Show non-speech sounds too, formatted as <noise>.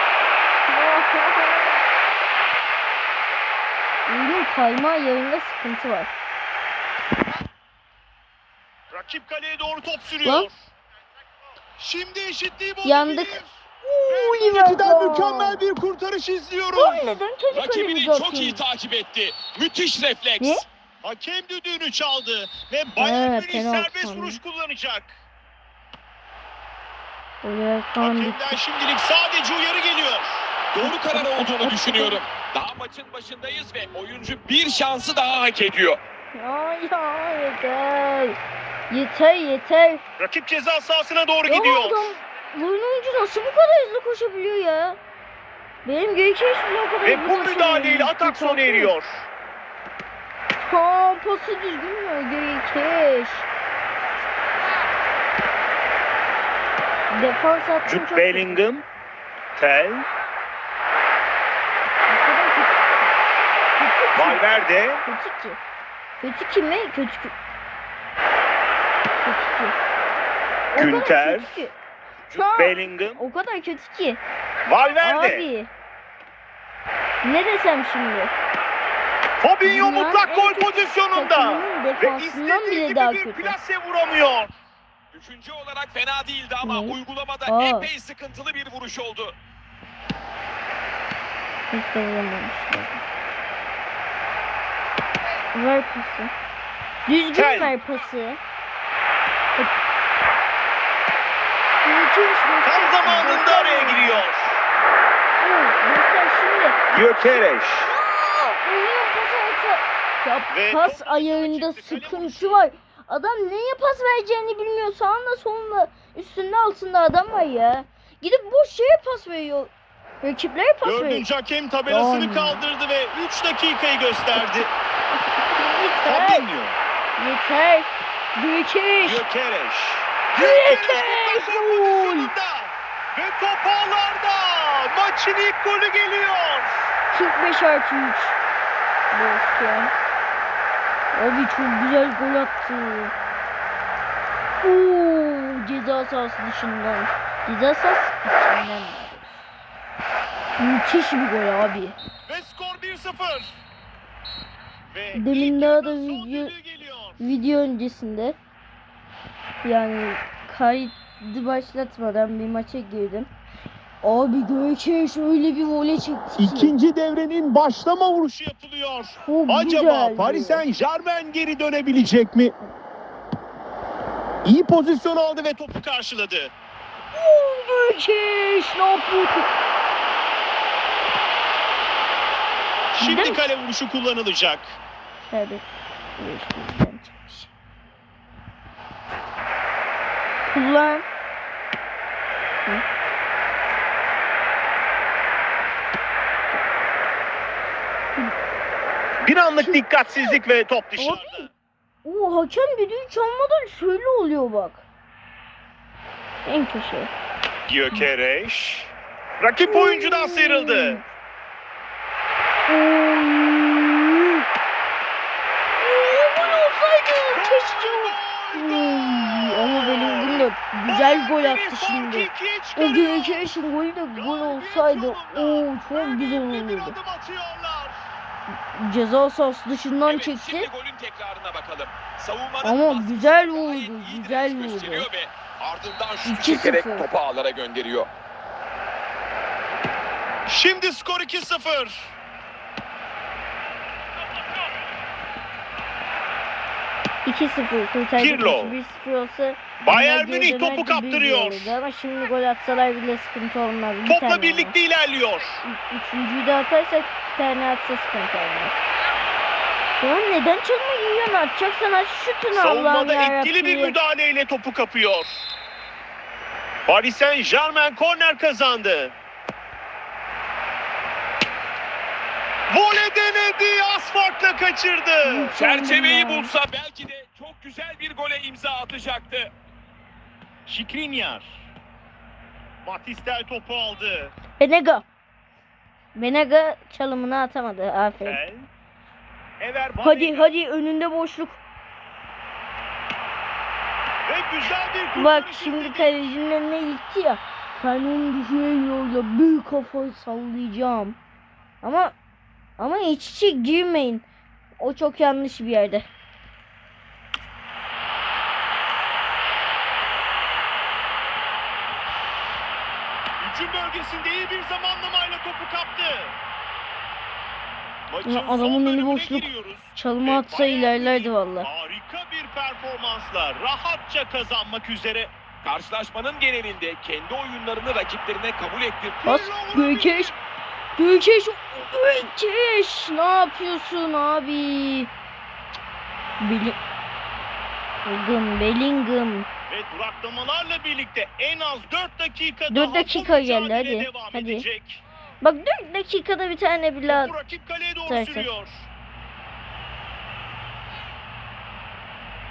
Oyunun kayma yerinde sıkıntı var. Rakip kaleye doğru top sürüyor. Lan. Şimdi eşitliği bozabilir. Yandık. Liverpool. mükemmel bir kurtarış izliyoruz. Neden kendi Rakibini çok iyi takip etti. Müthiş refleks. Ne? Hakem düdüğünü çaldı ve Bayern Münih penaltı serbest sandım. vuruş kullanacak. Öyle falan bitti. Hakemden şimdilik sadece uyarı geliyor. Doğru karar olduğunu <laughs> düşünüyorum. Daha maçın başındayız ve oyuncu bir şansı daha hak ediyor. Ya ya yeter. Yeter yeter. Rakip ceza sahasına doğru gidiyor. adam bu oyuncu nasıl bu kadar hızlı koşabiliyor ya? Benim Gökeş bile o kadar Ve bu müdahaleyle atak sona eriyor. Ha pası düzgün mü Gökeş? Defans attım Jude Bellingham. Tel. Bu. Valverde. Kötü ki. Kötü ki mi? Kötü ki. Kötü ki. Günter. kötü ki. Ha, Bellingham. O kadar kötü ki. Valverde. Abi. Ne desem şimdi? Fabinho Dünyanın mutlak gol pozisyonunda. Ve defansından istediği bile gibi daha bir kötü. plase vuramıyor. Düşünce olarak fena değildi ama Ne? uygulamada Aa. epey sıkıntılı bir vuruş oldu. Hiç de vuramamışlar. Ver pası. Düzgün Tel. ver pası. Tam zamanında araya giriyor. Gökereş. Ya Ve pas kale sıkıntı var. Adam neye pas vereceğini bilmiyor. Sağında solunda üstünde altında adam var ya. Gidip boş şeye pas veriyor. Rakiplere pas veriyor. Dördüncü hakem tabelasını Yani. kaldırdı ve 3 dakikayı gösterdi. <laughs> Yeter. Fabinho. Yeter. Gökereş. Gökeş. Gol. Ve top ağlarda. Maçın ilk golü geliyor. 45 artı 3. Dostum. Abi çok güzel gol attı. Oo, ceza sahası dışından. Ceza sahası içinden. Müthiş bir gol abi. Ve skor 1-0. Ve Demin daha da video-. Video öncesinde yani kaydı başlatmadan bir maça girdim. Abi Gökeş öyle bir voley çekti ki. İkinci devrenin başlama vuruşu yapılıyor. Çok Acaba güzeldi. Paris Saint Germain geri dönebilecek mi? İyi pozisyon aldı ve topu karşıladı. Gökeş ne yapıyorsun? Şimdi kale vuruşu kullanılacak. Evet. Kullan. Bir anlık dikkatsizlik ve top dışarıda. Oo hakem düdüğü çalmadan şöyle oluyor bak. En köşe. Gyökereş. Rakip oyuncudan sıyrıldı. Oy. Keşke. Oy, Ama benim de güzel gol attı şimdi. O Gökeş'in golü de gol olsaydı o çok güzel olurdu. Ceza sahası dışından Evet, çekti. Ama güzel vurdu, güzel vurdu. ardından şut 2-0. çekerek topu ağlara gönderiyor. Şimdi skor 2-0. İki 0 kurtardı. Pirlo. 1-0 olsa Bayern Münih topu kaptırıyor. Ama şimdi gol atsalar bile sıkıntı olmaz. Bir Topla birlikte ilerliyor. ama. Ü- Üçüncüyü de atarsak iki tane atsa sıkıntı olmaz. Ya neden çalma yiyorsun? Atacaksan aç şutunu Allah'ım Savunmada etkili bir müdahaleyle topu kapıyor. Paris Saint Germain korner kazandı. Vole denedi, asfaltla kaçırdı. Çerçeveyi bulsa belki de çok güzel bir gole imza atacaktı. Şikrinyar. Batistel topu aldı. Benega. Benega çalımını atamadı. Aferin. El. Ever Hadi hadi önünde boşluk. Ve güzel bir Bak şimdi kalecinin önüne gitti ya. Ben onu düşüyorla bir kafa sallayacağım. Ama ama iç içe girmeyin. O çok yanlış bir yerde. Hücum bölgesinde iyi bir zamanlamayla topu kaptı. Maçın adamın bölümüne boşluk. giriyoruz. Çalımı Ve atsa Bayern ilerlerdi valla. Harika bir performansla rahatça kazanmak üzere. Karşılaşmanın genelinde kendi oyunlarını rakiplerine kabul ettirdi. Bas Gökeş. Gökeş. Gökeş. Ne yapıyorsun abi? Beli... Bellingham, Bellingham. Ve duraklamalarla birlikte en az 4 dakika Dört daha dakika bu geldi, hadi, hadi. edecek. Bak 4 dakikada bir tane bile Bu rakip kaleye doğru Atarsak. sürüyor.